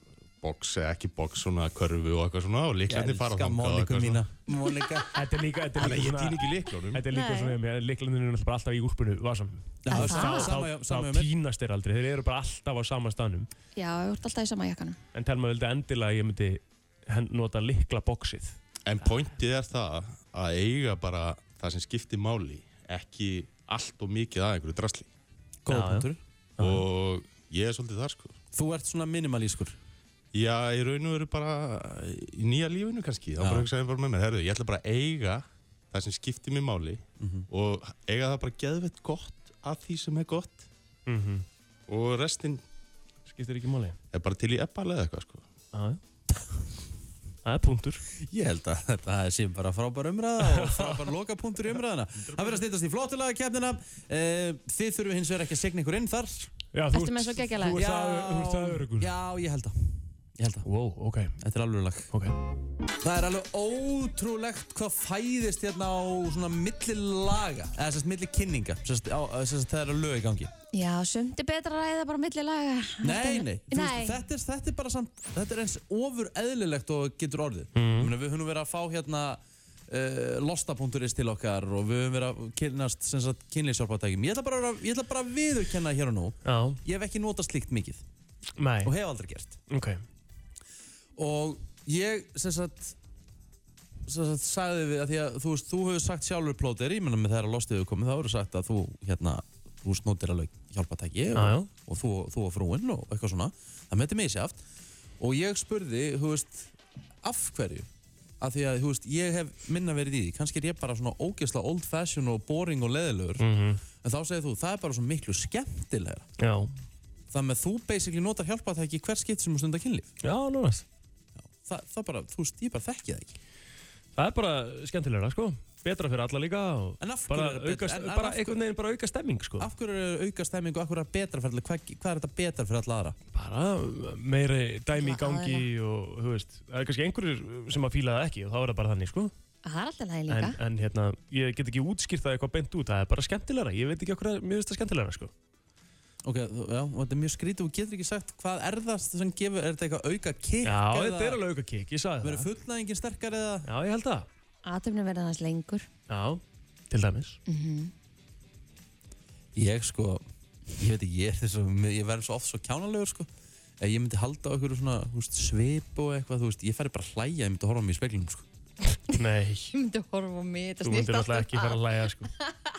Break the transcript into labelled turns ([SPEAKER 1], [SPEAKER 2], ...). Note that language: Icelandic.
[SPEAKER 1] box eða ekki box, svona körfu og eitthvað svona og liklandi fara
[SPEAKER 2] Elskar
[SPEAKER 1] þangað og
[SPEAKER 2] Moniku
[SPEAKER 1] eitthvað
[SPEAKER 2] mína. Monika.
[SPEAKER 3] Þetta er líka, þetta er
[SPEAKER 1] Þannig að ég
[SPEAKER 3] líka
[SPEAKER 1] týn
[SPEAKER 3] svona
[SPEAKER 1] ekki liklunum.
[SPEAKER 3] Þetta er líka
[SPEAKER 4] Nei.
[SPEAKER 3] svona með líklandinu er náttúrulega bara alltaf í úlpunu vasam.
[SPEAKER 2] Já,
[SPEAKER 4] það-
[SPEAKER 2] sama-
[SPEAKER 4] þá-
[SPEAKER 2] sama hjá- sama um hjá
[SPEAKER 3] Þá
[SPEAKER 2] mér.
[SPEAKER 3] týnast þeir aldrei, þeir eru bara alltaf á sama stanum.
[SPEAKER 4] Já, ég vart alltaf í sama jakkanum.
[SPEAKER 3] En telma vildi endilega að ég myndi hen- nota líkla bóksið.
[SPEAKER 1] En pointið er það að eiga bara það sem skiptir máli ekki allt og mikið að einhverju drasli
[SPEAKER 2] Góð
[SPEAKER 3] Já, já.
[SPEAKER 2] punktur.
[SPEAKER 1] og ég er svolítið þar sko
[SPEAKER 2] Þú ert svona minimalískur.
[SPEAKER 1] Já, í raun og veru bara í nýja lífinu kannski þá
[SPEAKER 2] Já.
[SPEAKER 1] bara hugsaði ég bara með mér, herðu, ég ætla bara að eiga það sem skiptir mér máli
[SPEAKER 2] Mhm.
[SPEAKER 1] og eiga það bara geðvett gott af því sem er gott
[SPEAKER 3] Mm
[SPEAKER 2] Mhm.
[SPEAKER 3] -hmm.
[SPEAKER 1] og restin
[SPEAKER 3] Skiptir ekki máli.
[SPEAKER 1] er bara til í ebbal eða eitthvað sko
[SPEAKER 3] Já, já. Það er punktur.
[SPEAKER 2] Ég held að þetta sé bara frábær umræða og frábær lokapunktur í umræðana. Það verður að stýtast í flottulega kefnina. Eh, Þið þurfum hins vegar ekki að signa ykkur inn þar.
[SPEAKER 3] Já,
[SPEAKER 4] Ertu með svo geggjalag?
[SPEAKER 3] Þú ert það, þú ert það örugur.
[SPEAKER 2] Já, ég held að. Ég held að.
[SPEAKER 3] Wow, ok,
[SPEAKER 2] Þetta er alveg lag.
[SPEAKER 3] ok.
[SPEAKER 2] Það er alveg ótrúlegt hvað fæðist hérna á svona milli laga, eða sérst milli kynninga, sérst, á, sérst það eru lög í gangi.
[SPEAKER 4] Já, sumt er betra að ræða bara milli laga.
[SPEAKER 2] Nei,
[SPEAKER 4] Heldur-
[SPEAKER 2] nei, þú
[SPEAKER 4] nei.
[SPEAKER 2] veist, þetta, er, þetta er bara samt, þetta er eins ofur eðlilegt og getur orðið. Mm. Meni, við höfum verið að fá hérna uh, losta.is til okkar og við höfum verið að kynnast sem sagt kynlýsjálpatækjum. Ég ætla bara að, ég ætla bara að viðurkenna hér og nú,
[SPEAKER 3] Já,
[SPEAKER 2] ég hef ekki notað slíkt mikið
[SPEAKER 3] nei,
[SPEAKER 2] og hef aldrei gert.
[SPEAKER 3] ok.
[SPEAKER 2] og ég sem sagt sem sagt sagði við að því að þú veist þú hefur sagt sjálfur plóter ég menna með þeirra lostið hefur komið þá hefur sagt að þú hérna þú snótir alveg hjálpatæki
[SPEAKER 3] Já, já.
[SPEAKER 2] og, og þú, þú og frúinn og eitthvað svona það meti mig sér aft og ég spurði þú veist af hverju að því að þú veist ég hef minna verið í því kannski er ég bara svona ógeðslega old fashion og boring og leðilegur
[SPEAKER 3] Mhm.
[SPEAKER 2] en þá segir þú það er bara svo miklu skemmtilegra
[SPEAKER 3] Já,
[SPEAKER 2] þannig að þú basically notar hjálpatæki hver skipt sem þú stundar kynlíf
[SPEAKER 3] já, núna.
[SPEAKER 2] það, það bara, þú veist, ég bara þekki það ekki
[SPEAKER 3] Það er bara skemmtilegra, sko. Betra fyrir alla líka og
[SPEAKER 2] En af hverju
[SPEAKER 3] bara
[SPEAKER 2] er betra-
[SPEAKER 3] auka,
[SPEAKER 2] en- en
[SPEAKER 3] bara
[SPEAKER 2] af hverju-
[SPEAKER 3] einhvern veginn bara auka stemming, sko.
[SPEAKER 2] Af hverju er auka stemming og af hverju er betra fyrir alla, hvað, hvað er þetta betra fyrir alla aðra?
[SPEAKER 3] bara meiri dæmi í
[SPEAKER 4] Alla
[SPEAKER 3] gangi og þú veist, það er kannski einhverjir sem að fíla það ekki og þá er það bara þannig sko
[SPEAKER 4] Það er alltaf lagi
[SPEAKER 3] en,
[SPEAKER 4] líka.
[SPEAKER 3] en hérna, ég get ekki útskýrt það eitthvað beint út, það er bara skemmtilegra, ég veit ekki okkur að mér finnst það skemmtilegra sko
[SPEAKER 2] Ok, þú- já, og þetta er mjög skrítið og getur ekki sagt hvað er það sem gefur, er þetta eitthvað auka kikk?
[SPEAKER 3] Já, þetta er alveg auka kikk, ég sagði
[SPEAKER 2] Verður
[SPEAKER 3] það
[SPEAKER 2] fullnæðingin sterkar eða?
[SPEAKER 3] Já, ég held það,
[SPEAKER 4] Atöfnum verða hans lengur.
[SPEAKER 3] já, til dæmis
[SPEAKER 2] Ég sko, ég veit ekki, ég er þess að ég verður svo oft svo kjánalegur sko Ef ég myndi halda á einhverju svona, þú veist, svip og eitthvað, þú veist, ég færi bara að hlæja, ég myndi horfa á mig í speglunum sko
[SPEAKER 3] Nei,
[SPEAKER 4] Ég myndi horfa á mig, þetta
[SPEAKER 3] þú
[SPEAKER 4] snýst
[SPEAKER 3] myndir náttúrulega
[SPEAKER 4] alltaf
[SPEAKER 3] ekki fara að læja sko